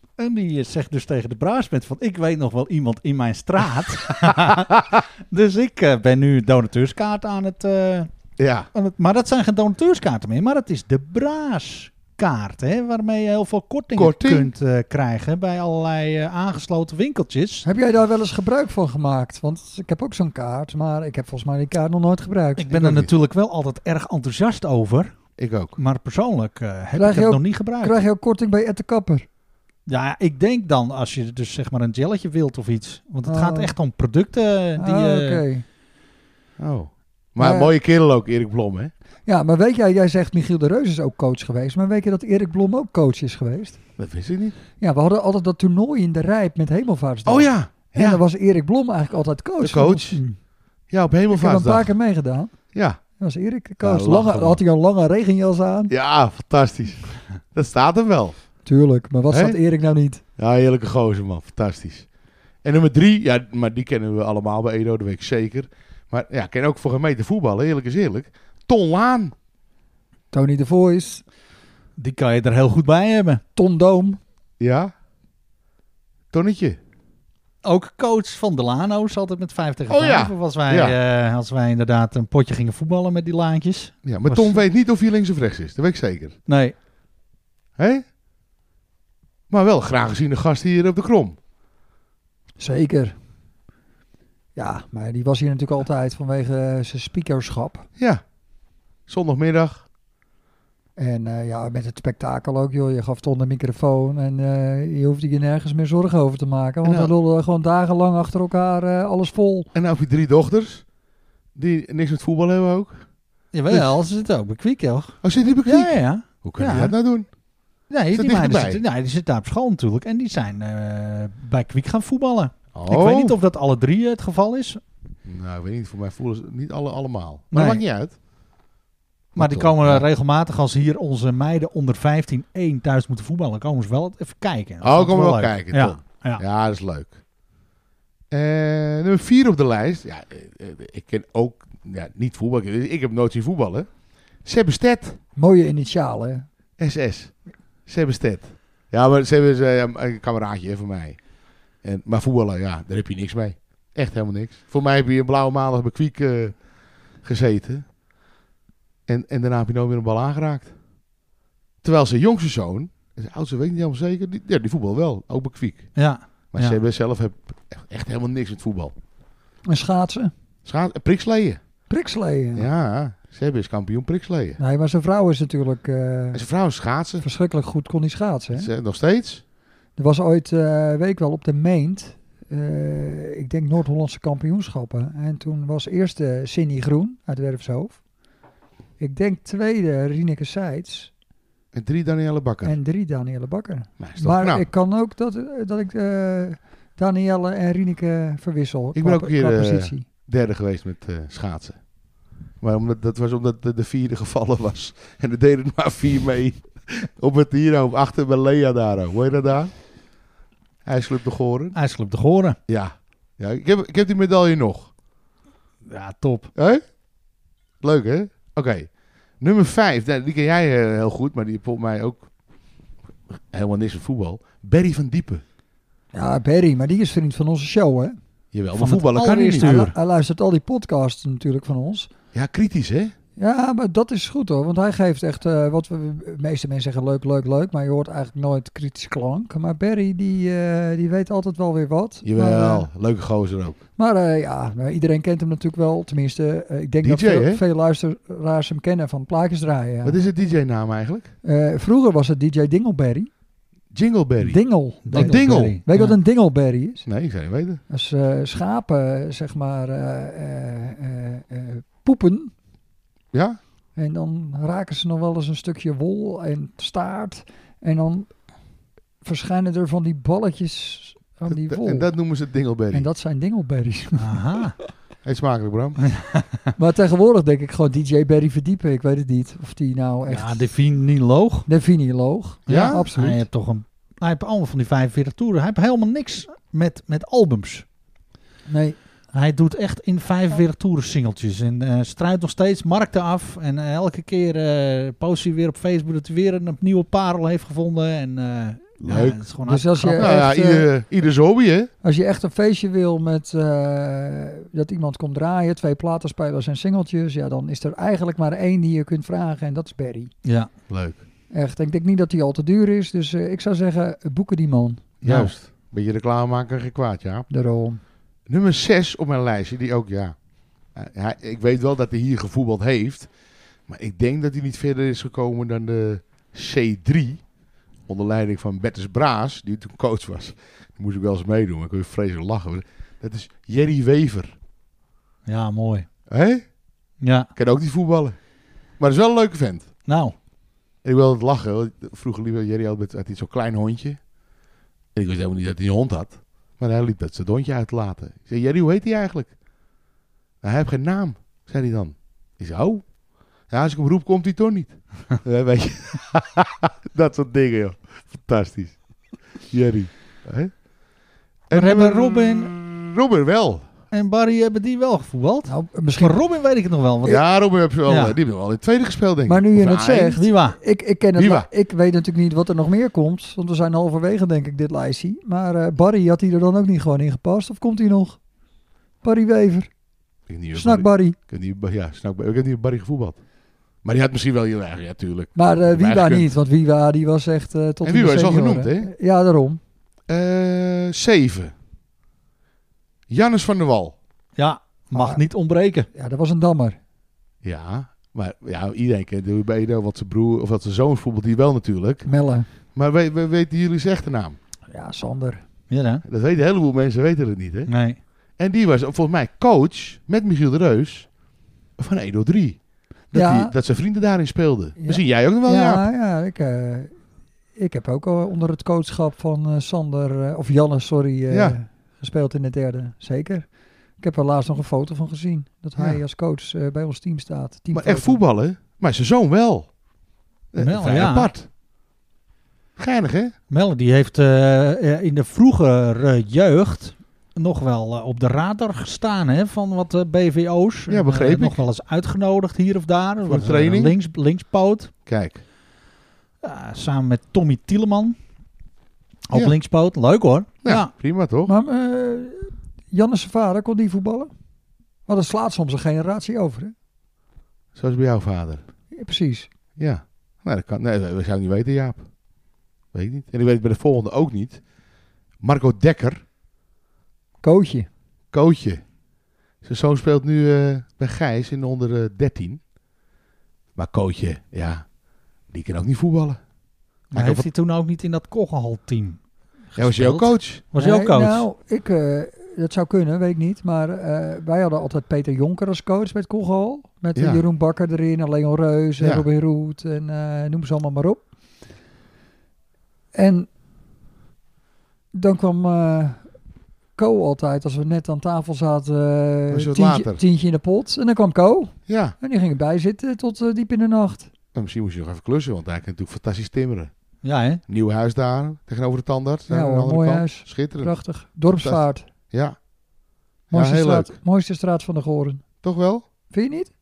En die eh, zegt dus tegen de braasband van... ik weet nog wel iemand in mijn straat. dus ik eh, ben nu donateurskaart aan het, eh, Ja, aan het... Maar dat zijn geen donateurskaarten meer. Maar het is de braaskaart. Hè, waarmee je heel veel kortingen Korting. kunt eh, krijgen... bij allerlei eh, aangesloten winkeltjes. heb jij daar wel eens gebruik van gemaakt? Want ik heb ook zo'n kaart, maar ik heb volgens mij die kaart nog nooit gebruikt. Ik ben ook er niet. natuurlijk wel altijd erg enthousiast over. ik ook. Maar persoonlijk eh, heb Krijg ik je het ook- nog niet gebruikt. Krijg je ook korting bij Ed de Kapper? Ja, ik denk dan als je dus zeg maar een jelletje wilt of iets. Want het Oh. gaat echt om producten die... Ah, eh, oké. Oh. Maar een Maar- mooie kerel ook, Erik Blom hè. Ja, maar weet jij, jij zegt Michiel de Reus is ook coach geweest. Maar weet je dat Erik Blom ook coach is geweest? Dat wist ik niet. Ja, we hadden altijd dat toernooi in de Rijp met Hemelvaartsdag. Oh ja. En Ja, dan was Erik Blom eigenlijk altijd coach. De coach. Ik ja op heb een paar Hemelvaartsdag. keer meegedaan. Ja. Dat was Erik de coach. Ja, lange, lachen, man. had hij een lange regenjas aan? ja, fantastisch. Dat staat hem wel. Tuurlijk, maar wat Hè? staat Erik nou niet? Ja, heerlijke gozer, man. Fantastisch. En nummer drie, ja, maar die kennen we allemaal bij Edo, dat weet ik zeker. Maar ja, ken ook voor gemeente voetballen, eerlijk is eerlijk. Ton Laan. Tony de Voice, Die kan je er heel goed bij hebben. Ton Doom. Ja. Tonnetje. Ook coach van de Lano's, altijd met 5 tegen Oh 5. ja. Als, wij, eh, als wij inderdaad een potje gingen voetballen met die laantjes. Ja, maar Was- Ton weet niet of hij links of rechts is, dat weet ik zeker. Nee, Hé? Maar wel graag gezien de gast hier op de krom. Zeker. Ja, maar die was hier natuurlijk altijd vanwege eh, zijn speakerschap. Ja. Zondagmiddag. En eh, ja, met het spektakel ook, joh. Je gaf Ton de microfoon en eh, je hoefde je nergens meer zorgen over te maken. Want Nou. we lullen gewoon dagenlang achter elkaar eh, alles vol. En nou heb je drie dochters. Die niks met voetbal hebben ook. Jawel, ze zit ook bij Kwiekel. Oh, zit die bij Kwiek? Ja, ja, ja. Hoe kan Ja. je dat nou doen? Nee, Is dat die meiden dichterbij? zitten, nee, die zitten daar op school natuurlijk. En die zijn eh, bij Kwiek gaan voetballen. Oh. Ik weet niet of dat alle drie eh, het geval is. Nou, ik weet niet. Voor mij voelen ze niet alle, allemaal. Maar Nee. dat maakt niet uit. Maar die toch, komen ja. eh, regelmatig als hier onze meiden onder 15 1 thuis moeten voetballen. Komen ze wel even kijken. Dat Oh, vond ik komen we wel leuk. kijken, Ja, Tom. ja. Ja, dat is leuk. Eh, nummer vier op de lijst. Ja, eh, eh, ik ken ook ja, niet voetbal. Ik- Ik heb nooit zien voetballen. Sebestet. Mooie initialen. hè? SS. Sebestet. Ja, maar Seb is eh, een kameraadje hè, van mij. En, maar voetballen, ja, daar heb je niks mee. Echt helemaal niks. Voor mij heb je een blauwe maandag bij Kwiek eh, gezeten. En, en daarna heb je nooit meer een bal aangeraakt. Terwijl zijn jongste zoon, zijn oudste weet ik niet helemaal zeker, die, ja, die voetbal wel, ook bij Kwiek. Ja. Maar Ja. CB zelf heeft echt, echt helemaal niks met voetbal. En schaatsen. Schaats, eh, priksleeën. Priksleeën. Ja, CB is kampioen priksleeën. Nee, maar zijn vrouw is natuurlijk eh, En zijn vrouw is schaatsen. verschrikkelijk goed kon die schaatsen. hè? Ze- nog steeds. Er was ooit, eh, weet ik wel, op de Meent, eh, ik denk Noord-Hollandse kampioenschappen. En toen was eerste Cindy Groen uit Werfshoofd. Ik denk tweede Rieneke Seitz En drie Danielle Bakker. en drie Danielle Bakker. Nou, is toch Maar knap. ik kan ook dat, dat ik eh, Danielle en Rieneke verwissel. ben qua- ook een keer, qua eh, positie. derde geweest met eh, schaatsen. Maar omdat, dat was omdat de, de vierde gevallen was. En er deden er maar vier mee. op het hier, op achter bij Lea daar. Hoe heet dat daar? IJsselop de Goren. IJsselclub de Goren. Ja. ja ik, heb, ik heb die medaille nog. Ja, top. Hé? Leuk, hè? Oké. Nummer 5. die ken jij eh, heel goed, maar die heeft volgens mij ook helemaal niks met voetbal. Berry van Diepen. Ja, Berry, maar die is vriend van onze show, hè? Jawel, Van maar het voetballen kan hij niet. allereerste Hij, uur. lu- hij luistert al die podcasts natuurlijk van ons. Ja, kritisch, hè? Ja, maar dat is goed hoor. Want hij geeft echt eh, wat we de meeste mensen zeggen leuk, leuk, leuk. Maar je hoort eigenlijk nooit kritische klank. Maar Barry, die, eh, die weet altijd wel weer wat. Maar, Jawel, eh, leuke gozer ook. maar eh, ja, nou, iedereen kent hem natuurlijk wel. Tenminste, eh, ik denk dat DJ, veel, hè? veel luisteraars hem kennen van plaatjes draaien. ja. Wat is het DJ-naam eigenlijk? Eh, vroeger was het DJ Dingelberry. Jingleberry. Dingel. Een dingel. Berry. Weet je Ja. wat een dingelberry is? nee, ik zou niet weten. Dat is eh, schapen, zeg maar, eh, eh, eh, eh, poepen. Ja? En dan raken ze nog wel eens een stukje wol en staart. En dan verschijnen er van die balletjes aan die Dat- wol. en dat noemen ze Dingleberry. En dat zijn dingelberries. Aha. Hey, smakelijk, Bram. maar tegenwoordig denk ik gewoon DJ Berry verdiepen. Ik weet het niet of die nou echt... Ja, de vinoloog. de viniloog. Ja? absoluut. Hij heeft toch een... Hij heeft allemaal van die 45 toeren. Hij heeft helemaal niks met, met albums. Nee, Hij doet echt in 45 toeren singeltjes. En eh struit nog steeds markten af. En eh, elke keer eh, post hij weer op Facebook dat hij weer een nieuwe parel heeft gevonden. En, eh, Leuk. Ja, het is gewoon Dus als je- hartstikke nou ja, echt, eh, ieder, ieder zijn hobby, hè? als je echt een feestje wil met eh, dat iemand komt draaien, twee platenspelers en singeltjes, ja, dan is er eigenlijk maar één die je kunt vragen en dat is Berry. grappig. Ja. Leuk. Echt, ik denk niet dat die al te duur is, dus eh, ik zou zeggen, boeken die man. Juist. Beetje reclame maken, geen kwaad, ja. Daarom. Nummer 6 op mijn lijstje, die ook, ja. Eh, hij- ik weet wel dat hij hier gevoetbald heeft. Maar ik denk dat hij niet verder is gekomen dan de C3. Onder leiding van Bertus Braas, die toen coach was. Daar moest ik wel eens meedoen, maar ik kon vreselijk lachen. Dat is Jerry Wever. ja, mooi. Hé? Ja, Kan ook niet voetballen. Maar is wel een leuke vent. nou. En ik wilde het lachen. want Vroeger liep Jerry altijd met had hij zo'n klein hondje. En ik wist helemaal niet dat hij een hond had. Maar hij liep dat zijn hondje uit te laten. Ik zei, Jerry, hoe heet hij eigenlijk? Nou, hij heeft geen naam, zei hij dan. Ik zei, oh. Ja, als ik hem roep, komt hij toch niet. Ja, Weet je. dat soort dingen, joh. Fantastisch. Jerry. Hè? En Maar eh, hebben nummer- Robin- Robin wel. En Barry hebben die wel gevoetbald. Nou, Maar misschien Robin weet ik het nog wel. Want Ja, Robin heeft wel, eh, Ja. die heeft wel in het tweede gespeeld, denk ik. Maar nu je Of het A1. zegt, Wie waar? Ik, ik ken het. Wie la- waar? Ik weet natuurlijk niet wat er nog meer komt. Want we zijn halverwege, denk ik, dit lijstje. Maar eh, Barry, had hij er dan ook niet gewoon in gepast? Of komt hij nog? Barry Wever. Ik weet niet of- Snak Barry. Ik heb niet, ja, snap, ik heb niet op Barry gevoetbald. Maar die had misschien wel heel erg, ja, tuurlijk. Maar eh Maar Wiwa eigenlijk- niet, want Wiwa die was echt eh, tot En in de Wiwa is al senioren. genoemd, Ja, daarom. Eh, Zeven. Jannes van der Wal. Ja, mag Ah. niet ontbreken. Ja, dat was een dammer. Ja, maar ja, iedereen kent de Bedo, wat zijn broer of wat zijn zoon voetbalt, die wel natuurlijk. Melle. Maar we, we weten jullie zijn echte naam. Ja, Sander. Ja, hè? Dat weten een heleboel mensen, weten het niet. Hè? Nee. En die was volgens mij coach met Michiel de Reus van 1 door 3. Dat, Ja. die, dat zijn vrienden daarin speelden. Ja. Misschien jij ook nog wel, Jaap. ja, ja, ik, eh, ik heb ook al onder het coachschap van eh, Sander, eh, of Janne, sorry, eh, Ja. gespeeld in de derde. Zeker. Ik heb er laatst nog een foto van gezien. Dat hij Ja. als coach eh, bij ons team staat. Maar Teamfoto. echt voetballen? Maar zijn zoon wel. Eh, Wel, vrij ja. apart. Geinig, hè? Melle die heeft eh, eh, in de vroegere jeugd nog wel eh, op de radar gestaan hè, van wat eh, BVO's. Ja, begreep Eh, ik. Nog wel eens uitgenodigd hier of daar. Wat, eh, training. Links, linkspoot. Kijk. Ja, samen met Tommy Tieleman. Ook Ja. linkspoot. Leuk hoor. Nou, Ja. prima toch? Maar eh Janne Savara, kon die voetballen? Maar dat slaat soms een generatie over, hè? Zoals bij jouw vader. Ja, precies. Ja. Nou, dat kan. Nee, we zouden niet weten, Jaap. Weet ik niet. En ik weet het bij de volgende ook niet. Marco Dekker, Kootje. coachje. Zijn zoon speelt nu eh, bij Gijs in de onder eh, 13. Maar coachje, ja, die kan ook niet voetballen. Maar heb heeft hij toen ook niet in dat Koggenhal team Ja, was je ook coach? Was hij ook Nee, coach? Nou, ik, eh, dat zou kunnen, weet ik niet. Maar eh, wij hadden altijd Peter Jonker als coach met Kogel. Met eh, Ja. Jeroen Bakker erin, en Leon Reus, en Ja. Robin Roet en eh, noem ze allemaal maar op. En dan kwam eh Co altijd, als we net aan tafel zaten, eh, Was je wat tientje, later? tientje in de pot. En dan kwam Co Ja. en die ging erbij zitten tot eh, diep in de nacht. Nou, misschien moest je nog even klussen, want hij kan natuurlijk fantastisch timmeren. Ja, hè? Nieuw huis daar, tegenover de tandarts. Ja daar aan de hoor, andere mooi kant. huis. Schitterend. Prachtig. Dorpsvaart. Ja. Ja, Mooiste, heel leuk. straat, mooiste straat van de Goren. Toch wel? Vind je niet?